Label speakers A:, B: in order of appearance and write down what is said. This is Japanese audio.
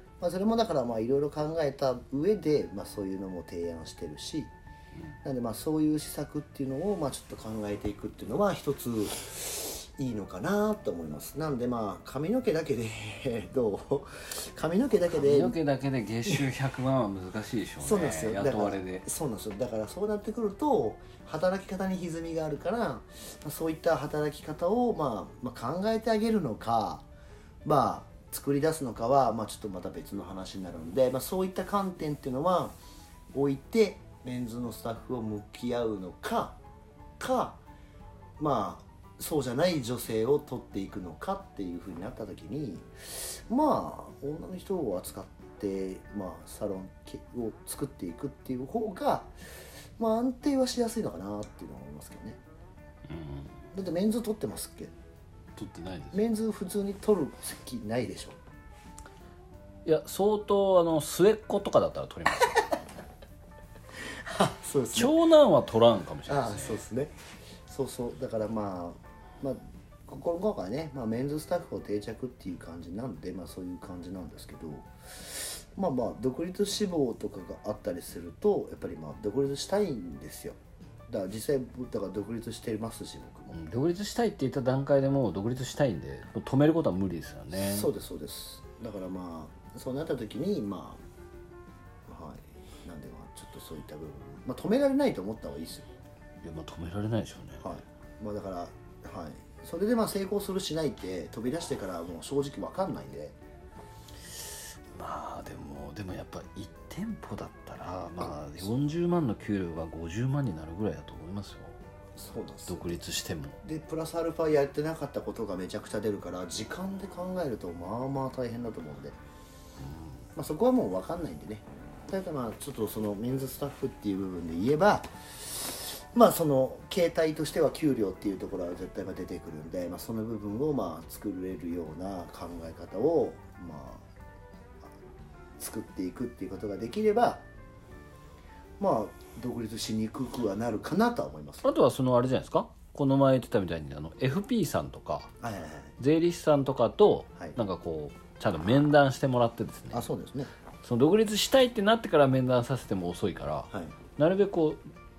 A: まあ、それもだからまあいろいろ考えた上で、まあ、そういうのも提案してるしなんでまあそういう施策っていうのをまあちょっと考えていくっていうのは一ついいのかなと思いますなんでまあ髪の毛だけで どう髪の毛だけで
B: 髪の毛だけで月収100万は難しいでしょうね
A: そうなんですよだ
B: 雇
A: か
B: わ
A: ら
B: れで
A: そうなんですよだからそうなってくると働き方に歪みがあるからまあそういった働き方を、まあ、まあ考えてあげるのかまあ作り出すのかは、まあ、ちょっとまた別の話になるんで、まあ、そういった観点っていうのは置いてメンズのスタッフを向き合うのかかまあそうじゃない女性を取っていくのかっていうふうになった時にまあ女の人を扱って、まあ、サロンを作っていくっていう方が、まあ、安定はしやすいのかなっていうのは思いますけどね
B: うん
A: だってメンズ取ってますっけ
B: 取ってないです
A: メンズ普通に取る席ないでしょ
B: いや相当あの末っ子とかだったら取りますよ
A: あそうで
B: 長男は取らんかもしれない
A: ああ
B: です
A: そう
B: ね
A: ですねそうそうだからまあまあここ今回ね、まあ、メンズスタッフを定着っていう感じなんでまあそういう感じなんですけどまあまあ独立志望とかがあったりするとやっぱりまあ独立したいんですよだから実際だから独立してますし僕も、
B: うん独立したいって言った段階でもう独立したいんでもう止めることは無理ですよね
A: そうですそうですだからまあそうなった時にまあはいなんでまあちょっとそういった部分、まあ、止められないと思った方がいいですよ
B: いやまあ止められないでしょうね
A: はいまあ、だから、はい、それでまあ成功するしないって飛び出してからもう正直わかんないんで
B: まあでもでもやっぱ1店舗だったらまあ40万の給料が50万になるぐらいだと思いますよ
A: そうなんです
B: 独立しても
A: でプラスアルファやってなかったことがめちゃくちゃ出るから時間で考えるとまあまあ大変だと思うんで、まあ、そこはもう分かんないんでねただまあちょっとそのメンズスタッフっていう部分で言えばまあその形態としては給料っていうところは絶対まあ出てくるんで、まあ、その部分をまあ作れるような考え方をまあ作っていくっていうことができればまあ独立しにくくはなるかなとは思います。
B: あとはそのあれじゃないですかこの前言ってたみたいにあの FP さんとか
A: はいはいはい、
B: 税理士さんとかと
A: はい
B: なんかこうちゃんと面談してもらってですね
A: あそうですね
B: その独立したいってなってから面談させても遅いから
A: はい
B: なるべくこう